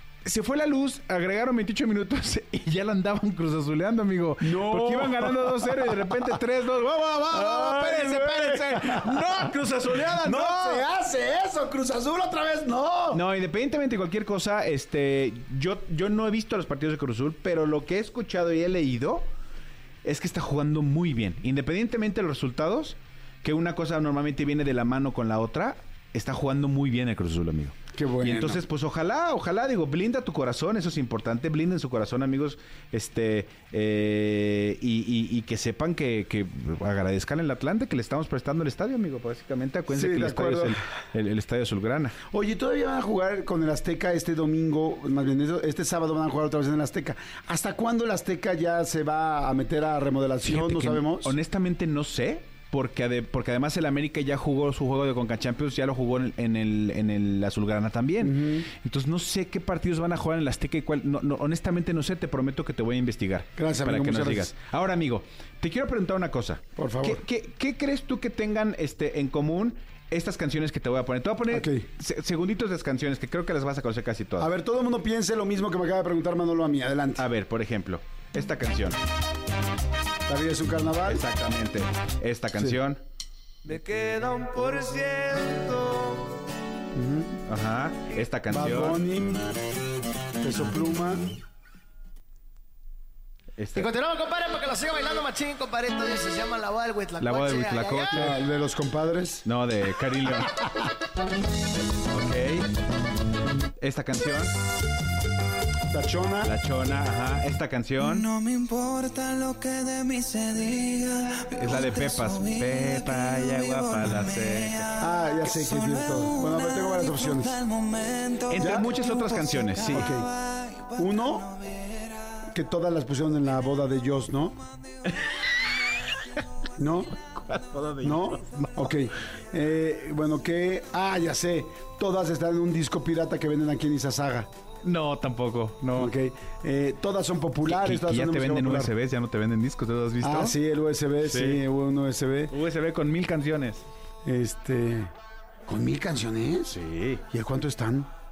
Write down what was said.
se fue la luz, agregaron 28 minutos y ya la andaban cruzazuleando, amigo. No. Porque iban ganando 2-0 y de repente 3-2. ¡Vamos, vamos, vamos! Ay, ¡Espérense, güey. espérense! ¡No, cruzazuleada, no! hace eso, Cruz Azul otra vez, no. No, independientemente de cualquier cosa, este, yo, yo no he visto los partidos de Cruz Azul, pero lo que he escuchado y he leído es que está jugando muy bien. Independientemente de los resultados, que una cosa normalmente viene de la mano con la otra, está jugando muy bien el Cruz Azul, amigo. Qué bueno. Y entonces, pues ojalá, ojalá, digo, blinda tu corazón, eso es importante, blinden su corazón, amigos, este, eh, y, y- y que sepan que, que agradezcan el Atlante que le estamos prestando el estadio, amigo, básicamente, acuérdense Sí, que el de estadio, es acuerdo. el, el- el estadio Azulgrana. Oye, todavía van a jugar con el Azteca este domingo, más bien eso- este sábado van a jugar otra vez en el Azteca. ¿Hasta cuándo el Azteca ya se va a meter a remodelación? Fíjate no que sabemos. Honestamente no sé, porque, ade- porque además el América ya jugó su juego de Conca Champions, ya lo jugó en el, en el, en el Azulgrana también. Ujú. Entonces no sé qué partidos van a jugar en el Azteca y cuál. No, no, honestamente no sé, te prometo que te voy a investigar. Gracias, Para amigo, que nos muchas digas. Ahora, amigo, te quiero preguntar una cosa. Por favor. ¿Qué, qué- qué crees tú que tengan este, en común estas canciones que te voy a poner? Te voy a poner Ok. se- segunditos de las canciones, que creo que las vas a conocer casi todas. A ver, todo el mundo piense lo mismo que me acaba de preguntar Manolo a mí. Adelante. A ver, por ejemplo, esta canción. La vida es un carnaval. Exactamente. Esta canción. Me queda un por ciento. Ajá. Esta Bad canción. Bunny, Peso Pluma. Este- Y continuamos, compadre, porque la sigo bailando machín, compadre. Esto ya se llama la boda del Huitlacoche. La boda del Ay, ay, Huitlacoche. ay. la- de los compadres. No, de Karim León. ok. Esta canción, Tachona. La Chona, ajá. Esta canción No me importa lo que de mí se diga. es la de Pepas. Pepa y agua para la seca. Ah, ya sé que es de todo. Bueno, a ver, tengo varias opciones. Entre muchas otras canciones, sí. Ok. Uno, que todas las pusieron en la boda de Joss, ¿no? ¿No? ¿No? Ok. Eh, bueno, que. Ah, ya sé. Todas están en un disco pirata que venden aquí en Izazaga. No, tampoco. No. Ok. Eh, todas son Que- populares. que todas ya son te música venden popular. USBs, ya no te venden discos, ¿te lo has visto? Ah, sí, el USB, sí, Sí. un USB. USB con mil canciones. Este. ¿Con mil canciones? Sí. ¿Y a cuánto están?